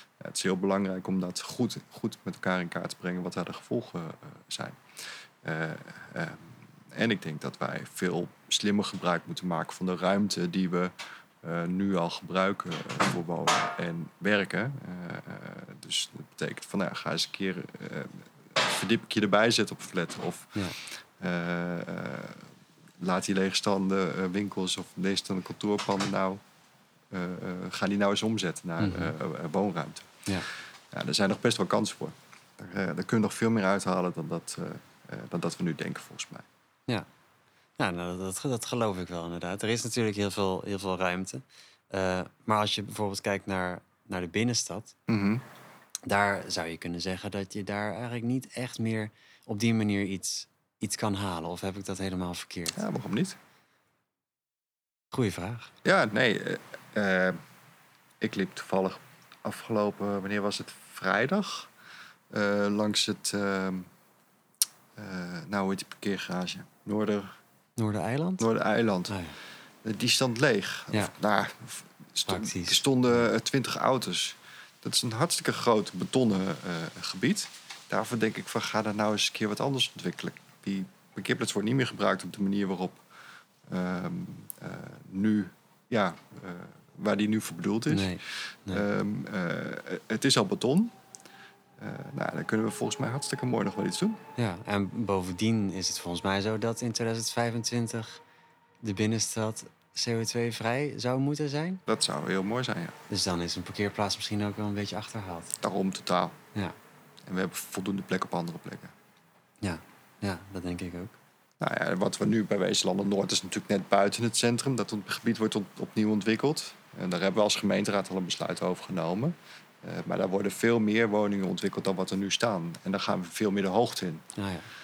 Ja, het is heel belangrijk om dat goed, goed met elkaar in kaart te brengen, wat daar de gevolgen eh, zijn. Eh, eh, en ik denk dat wij veel slimmer gebruik moeten maken van de ruimte die we eh, nu al gebruiken eh, voor wonen en werken. Eh, dus dat betekent van, nou, ga eens een keer eh verdieping erbij zetten op flat. Of Ja. laat die leegstaande winkels of leegstaande kantoorpanden nou... ga die nou eens omzetten naar Mhm. woonruimte. Ja. Ja, er zijn nog best wel kansen voor. Daar, daar kun je nog veel meer uithalen dan dat, dan dat we nu denken, volgens mij. Ja, nou, dat, dat geloof ik wel inderdaad. Er is natuurlijk heel veel, heel veel ruimte. Eh, maar als je bijvoorbeeld kijkt naar, naar de binnenstad, Mhm. daar zou je kunnen zeggen dat je daar eigenlijk niet echt meer op die manier iets, iets kan halen. Of heb ik dat helemaal verkeerd? Ja, waarom niet? Goeie vraag. Ja, nee. eh, eh, ik liep toevallig afgelopen, wanneer was het? Vrijdag. langs het, ehm, eh, nou hoe heet die parkeergarage? Noorder, Noordereiland? Noordereiland. Ah, ja. Eh, Die stond leeg. Ja. Of, nou, stond, er stonden twintig auto's. Dat is een hartstikke groot betonnen eh, gebied. Daarvoor denk ik van ga daar nou eens een keer wat anders ontwikkelen. Die parkeerplaats wordt niet meer gebruikt op de manier waarop ehm, eh, nu, ja, eh, waar die nu voor bedoeld is. Nee. nee. Ehm, eh, het is al beton. Eh, nou, daar kunnen we volgens mij hartstikke mooi nog wel iets doen. Ja, en bovendien is het volgens mij zo dat in 2025 de binnenstad CO2-vrij zou moeten zijn. Dat zou heel mooi zijn, ja. Dus dan is een parkeerplaats misschien ook wel een beetje achterhaald. Daarom totaal. Ja, En we hebben voldoende plek op andere plekken. ja, ja dat denk ik ook. Nou ja, wat we nu bij Weeslanden Noord is natuurlijk net buiten het centrum. Dat gebied wordt opnieuw ontwikkeld. En daar hebben we als gemeenteraad al een besluit over genomen. Eh, maar daar worden veel meer woningen ontwikkeld dan wat er nu staan. En daar gaan we veel meer de hoogte in. Nou ja,